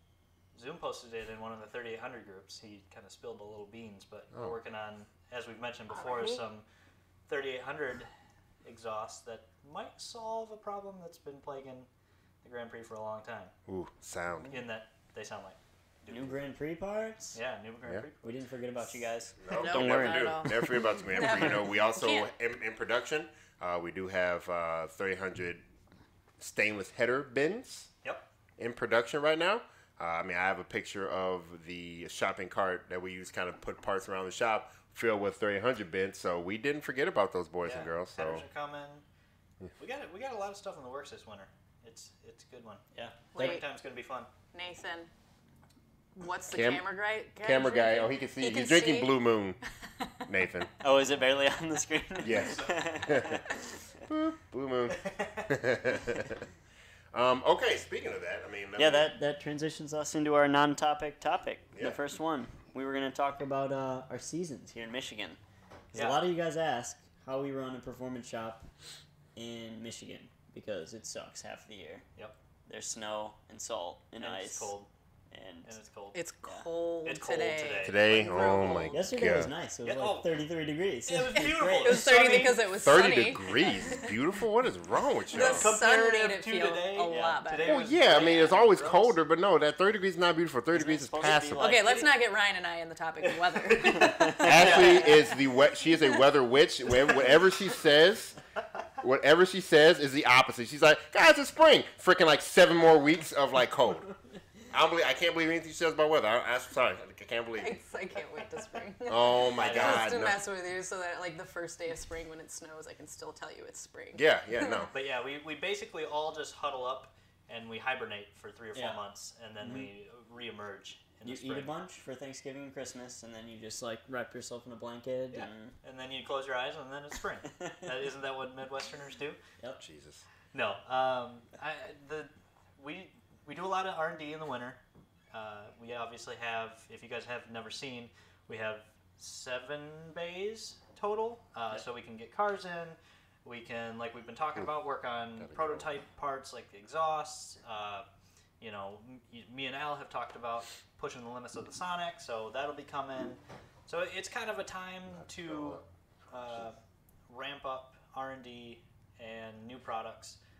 Zoom posted it in one of the 3800 groups. He kind of spilled the little beans, but we're Oh. working on, as we've mentioned before, Alrighty. some 3800 exhaust that might solve a problem that's been plaguing the Grand Prix for a long time. Ooh, sound. In that they sound like New Grand Prix parts. yeah, new Grand Yeah. Prix. We didn't forget about you guys. No, No, don't not worry. at Never, all. do. never forget about the Grand Prix. You know, we also in, Can't. in production, uh, we do have uh, 300 stainless header bins. Yep. in production right now. Uh, I mean, I have a picture of the shopping cart that we use, kind of put parts around the shop, filled with 300 bins. So we didn't forget about those boys and girls. So headers are coming. We got we got a lot of stuff in the works this winter. It's it's a good one. Yeah, Wait. Springtime's gonna be fun. Nathan, what's the Cam- camera guy? camera guy, drinking? oh, he can see. He He's can drinking see? Blue Moon, Nathan. Oh, is it barely on the screen? Yes. Boop, Blue Moon. um, okay, speaking of that, I mean, yeah, that that transitions us into our non-topic topic. Yeah. The first one we were going to talk about uh, our seasons here in Michigan. 'Cause Yeah. A lot of you guys ask how we run a performance shop in Michigan because it sucks half the year. Yep. There's snow and salt and, And ice it's cold. and And it's cold. It's cold It's cold today. today, Like, oh real my cold. yesterday god. was nice. It was Yeah, like oh. 33 degrees. It was beautiful. great. It was 30 Sunny. because it was 30 sunny. degrees. Beautiful. What is wrong with you? The sun Comparative made it to feel today, a yeah, lot better. today Well, was yeah, I mean, it's always gross. colder, but no, that 30 degrees is not beautiful. 30 degrees is supposed to be passable. like- Okay, let's not get Ryan and I in the topic of weather. Ashley is the we- she is a weather witch. Wh- Whatever she says, whatever she says is the opposite. She's like, guys, it's spring. Freaking like seven more weeks of like cold. I don't believe. I can't believe anything she says about weather. I, I'm sorry. I can't believe. It. It's- I can't wait to spring. Oh my Just god. to no. mess with you so that, like, the first day of spring when it snows, I can still tell you it's spring. Yeah, yeah, no. But yeah, we, we basically all just huddle up and we hibernate for three or four Yeah. months, and then we reemerge in You the eat spring. a bunch for Thanksgiving and Christmas, and then you just like wrap yourself in a blanket. Yeah. and then you close your eyes, and then it's spring. And that, isn't that what Midwesterners do? Jesus. No. Um, I, the we we do a lot of R and D in the winter. Uh, we obviously have, if you guys have never seen, we have seven bays total, uh, Yeah. so we can get cars in. We can, like we've been talking about, work on Gotta go. prototype parts like the exhausts. Uh, you know, m- y- me and Al have talked about pushing the limits of the Sonic, so that'll be coming. So it's kind of a time to uh, ramp up R and D and new products.